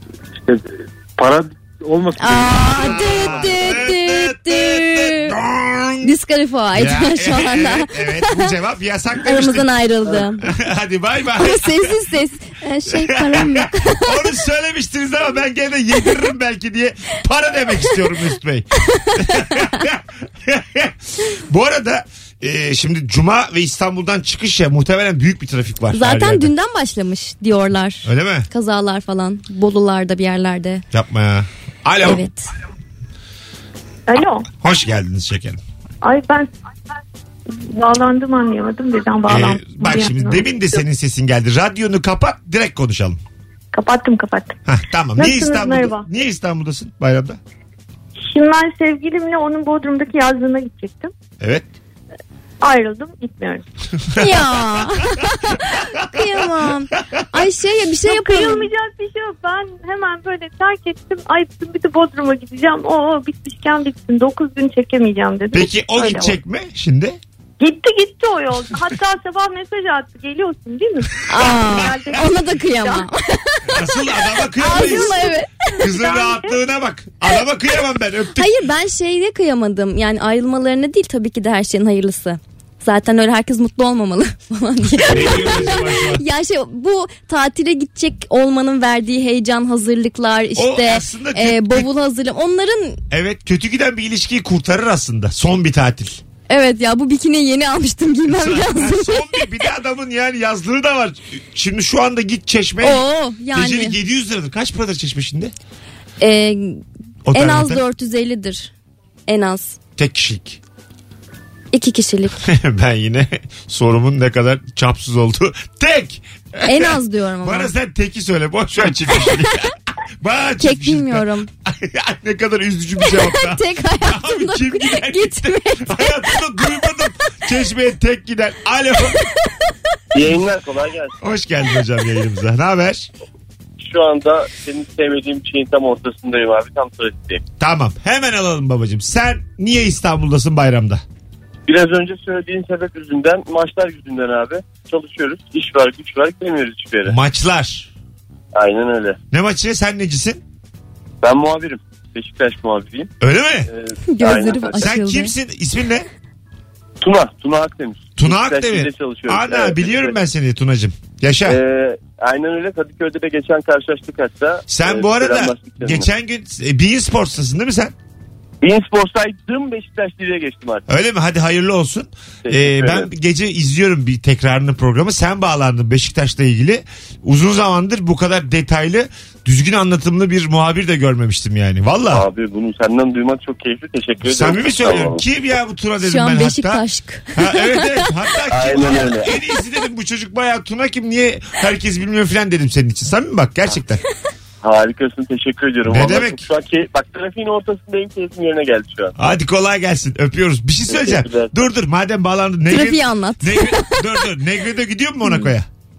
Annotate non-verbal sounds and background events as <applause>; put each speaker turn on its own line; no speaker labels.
İşte e, para olmasın.
Aa, dü, dü, dü, dü. Diskalifiye
Ya,
ediyor şu
<laughs>
anda.
evet, evet bu
<laughs>
cevap yasak demiştik.
Aramızdan ayrıldı.
<laughs> Hadi bay bay.
Ama sessiz ses. Ee, Şey param
<laughs>
yok.
Onu söylemiştiniz ama ben gene de yediririm belki diye para demek istiyorum Mesut Bey. <laughs> Bu arada e, şimdi Cuma ve İstanbul'dan çıkış ya muhtemelen büyük bir trafik var. her
Zaten
yerde.
dünden başlamış diyorlar.
Öyle mi?
Kazalar falan. Bolularda bir yerlerde.
Yapma ya. Alo.
Evet.
Alo.
Hoş geldiniz şekerim.
Ay ben bağlandım anlayamadım. Birden
Ee,
bağlandım.
bak şimdi demin de senin sesin geldi. Radyonu kapat direkt konuşalım.
Kapattım kapattım.
Hah, tamam. Niye
Nasılsınız?
İstanbul'da?
Merhaba.
Niye İstanbul'dasın bayramda?
Şimdi ben sevgilimle onun Bodrum'daki yazlığına gidecektim.
Evet.
Ayrıldım gitmiyorum.
<laughs>
ya. Kıyamam. Ay şey ya bir şey
Yok,
yapalım.
kırılmayacak bir şey yok. Ben hemen böyle terk ettim. Ay dedim, bir de Bodrum'a gideceğim. Oo bitmişken bitsin. 9 gün çekemeyeceğim dedim.
Peki o
Öyle
gidecek mi şimdi?
oldu. Gitti gitti o yol. Hatta <laughs> sabah mesaj attı. Geliyorsun değil mi?
Aa, ona da kıyamam.
Nasıl adama kıyamayız.
Aslında evet.
Kızın rahatlığına bak. Adama kıyamam ben öptük.
Hayır ben şeyde kıyamadım. Yani ayrılmalarına değil tabii ki de her şeyin hayırlısı. Zaten öyle herkes mutlu olmamalı <laughs> falan
<laughs>
diye.
Ne diyorsun acaba şu an?
ya şey bu tatile gidecek olmanın verdiği heyecan, hazırlıklar işte
aslında
e,
kötü-
bavul hazırlık. Onların
Evet kötü giden bir ilişkiyi kurtarır aslında. Son bir tatil.
evet ya bu bikini yeni almıştım giymem
<laughs> Yani
lazım.
son bir, bir de adamın yani yazlığı da var. Şimdi şu anda git çeşmeye.
Oo
Gecelik
yani
700 liradır. Kaç paradır çeşme şimdi?
e, en
Otel
az
zaten.
450'dir. En az.
Tek kişilik. <laughs>
iki kişilik.
ben yine sorumun ne kadar çapsız olduğu. Tek.
En az diyorum ama.
Bana sen teki söyle. Boş ver çift
<laughs>
kişilik. Bana çift
Tek
kişilik. <laughs>
bilmiyorum.
ne kadar üzücü bir cevap
<laughs>
da.
Tek hayatımda
Abi kim gider
<laughs> gitme.
Hayatımda duymadım. Çeşmeye tek giden. Alo.
Yayınlar kolay gelsin.
Hoş geldin hocam yayınımıza. Ne haber?
Şu anda senin sevmediğim şeyin tam ortasındayım abi. Tam trafikteyim.
Tamam. Hemen alalım babacığım. Sen niye İstanbul'dasın bayramda?
Biraz önce söylediğin sebep yüzünden, maçlar yüzünden abi. Çalışıyoruz. İş var, güç var. Gidemiyoruz hiçbir yere.
Maçlar.
Aynen öyle.
Ne maçı? Sen necisin?
Ben muhabirim. Beşiktaş muhabiriyim.
Öyle mi?
Ee, aynen
Gözlerim
öyle.
açıldı.
Sen kimsin? İsmin ne?
Tuna. Tuna Akdemir.
Tuna
Beşiktaş
Akdemir.
Ligi'de çalışıyorum.
Ana
Evet,
biliyorum
evet.
ben seni Tunacığım. Yaşa.
Ee, aynen öyle. Kadıköy'de de geçen karşılaştık hatta.
sen
Ee,
bu arada
selamlaştık canım.
geçen gün e, Bein Sports'tasın değil mi sen?
Bein Sports'taydım Beşiktaş Ligi'ye geçtim artık.
Öyle mi? Hadi hayırlı olsun.
Teşekkür
Ee, ben
ederim.
gece izliyorum bir tekrarını programı. Sen bağlandın Beşiktaş'la ilgili. Uzun zamandır bu kadar detaylı, düzgün anlatımlı bir muhabir de görmemiştim yani. Valla.
Abi bunu senden duymak çok keyifli. Teşekkür ederim.
Samimi söylüyorum.
Tamam.
Kim ya bu Tuna dedim
Şu an
ben hatta.
Beşiktaşk.
Ha, evet evet. Hatta kim?
Aynen öyle.
En iyisi dedim bu çocuk bayağı Tuna kim niye herkes bilmiyor falan dedim senin için. Samimi bak gerçekten.
Harikasın teşekkür ediyorum.
Ne
Vallahi
demek?
çok Şu anki, bak trafiğin ortasındayım keyfim yerine geldi şu an.
Hadi kolay gelsin. Öpüyoruz. Bir şey söyleyeceğim.
Teşekkürler.
Dur dur madem bağlandın. Negri-
Trafiği anlat.
Negri- dur dur. Negredo gidiyor mu Monaco'ya?